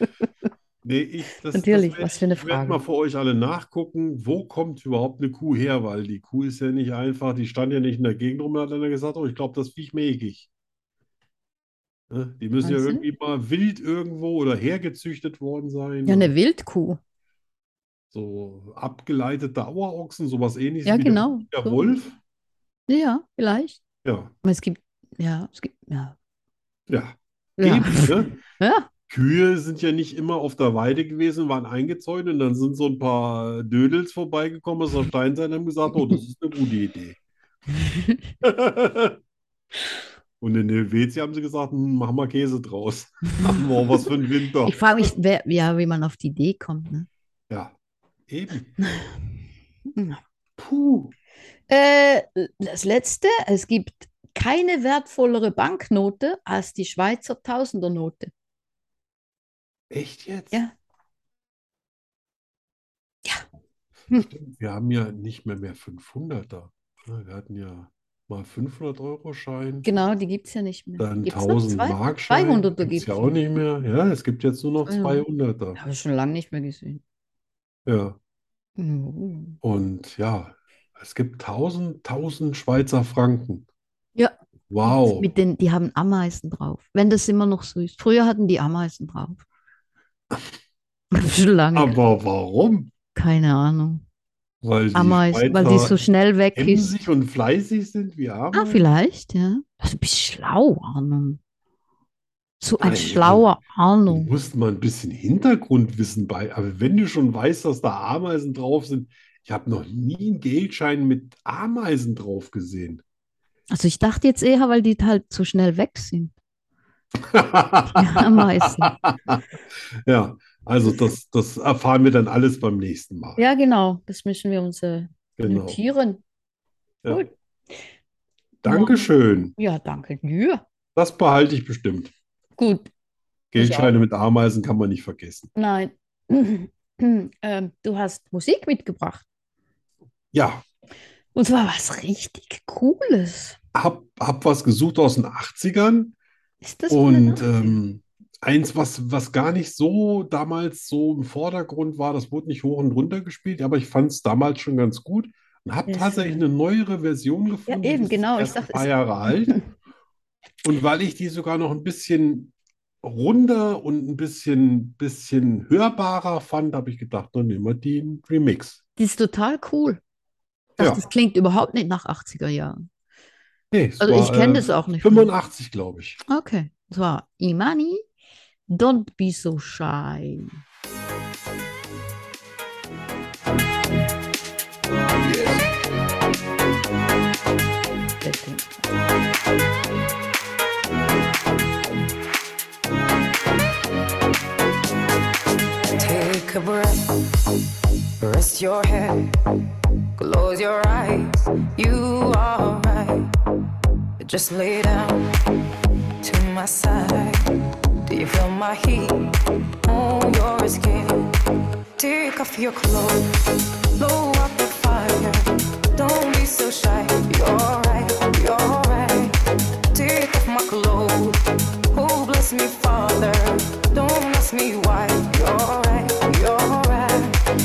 Nee, ich, das, Natürlich, das werd was für eine ich, ich werd Frage. mal für euch alle nachgucken, wo kommt überhaupt eine Kuh her? Weil die Kuh ist ja nicht einfach, die stand ja nicht in der Gegend rum und hat einer gesagt, oh, ich glaube, das Viech mähe ich. Ne? Die müssen ja Wahnsinn. irgendwie mal wild irgendwo oder hergezüchtet worden sein. Ja, ne, eine Wildkuh. So abgeleitete Dauerochsen, sowas ähnliches Ja, wie der, genau. der So. Wolf. Ja, vielleicht. Ja, Aber es gibt, ja, es gibt, ja. ja. Ja. Eben, ne? Ja. Kühe sind ja nicht immer auf der Weide gewesen, waren eingezäunt und dann sind so ein paar Dödels vorbeigekommen aus der Steinzeit und haben gesagt, oh, das ist eine gute Idee. und in Helvetia haben sie gesagt, hm, machen wir Käse draus. Haben wir auch was für den Winter. Ich frage mich, wer, ja, wie man auf die Idee kommt. Ne? Ja, eben. Ja. Puh. Äh, das letzte, es gibt keine wertvollere Banknote als die Schweizer Tausendernote. Echt jetzt? Ja. Hm. Stimmt, wir haben ja nicht mehr mehr 500er. ne? Wir hatten ja mal 500-Euro-Schein, Genau, die gibt es ja nicht mehr. dann Gibt's noch 200? 1000-Mark-Schein. 200er Gibt's gibt's ja noch. auch nicht mehr. Ja, es gibt jetzt nur noch Ja. 200er. Habe ich schon lange nicht mehr gesehen. Ja. Oh. Mhm. Und ja, es gibt 1000, 1000 Schweizer Franken. Ja. Wow. Mit den, die haben Ameisen drauf. Wenn das immer noch so ist. Früher hatten die Ameisen drauf. Schon lange. Aber warum? Keine Ahnung. Weil die Ameisen, weil die Schweizer so schnell weg ist. emsig und fleißig sind wie Ameisen? Ah, vielleicht, ja. Also, du bist schlau, Arno. So ein Nein, schlauer Du Arno. musst mal ein bisschen Hintergrundwissen bei. Aber wenn du schon weißt, dass da Ameisen drauf sind, ich habe noch nie einen Geldschein mit Ameisen drauf gesehen. Also ich dachte jetzt eher, weil die halt so schnell weg sind. Ameisen. Ja, also das, das erfahren wir dann alles beim nächsten Mal. Ja, genau. Das müssen wir uns äh, Genau. notieren. Ja. Gut. Dankeschön. Ja, danke. Ja, Das behalte ich bestimmt. gut. Geldscheine mit Ameisen kann man nicht vergessen. Nein. ähm, du hast Musik mitgebracht. Ja, Und zwar was richtig Cooles. hab, hab was gesucht aus den 80ern. Ist das mal Und eine- ähm, eins, was, was gar nicht so damals so im Vordergrund war, das wurde nicht hoch und runter gespielt, aber ich fand es damals schon ganz gut und habe Sehr tatsächlich schön. eine neuere Version gefunden. eben, die ist genau, ich erst ein dachte, paar es- Jahre alt. Und weil ich die sogar noch ein bisschen runder und ein bisschen, bisschen hörbarer fand, habe ich gedacht, dann nehmen wir die im Remix. Die ist total cool. Das, Ja. das klingt überhaupt nicht nach 80er Jahren. Nee, es Also ich war, kenne äh, das auch nicht. 85, glaube ich. Okay. Und zwar Imani, don't be so shy. Bitte. Take a breath, rest your head, close your eyes. You are right. Just lay down to my side. Do you feel my heat on your skin? Take off your clothes, blow up the fire. Don't be so shy. You're right, you're right. Take off my clothes. Oh, bless me, Father. Don't ask me why. You're right, you're right.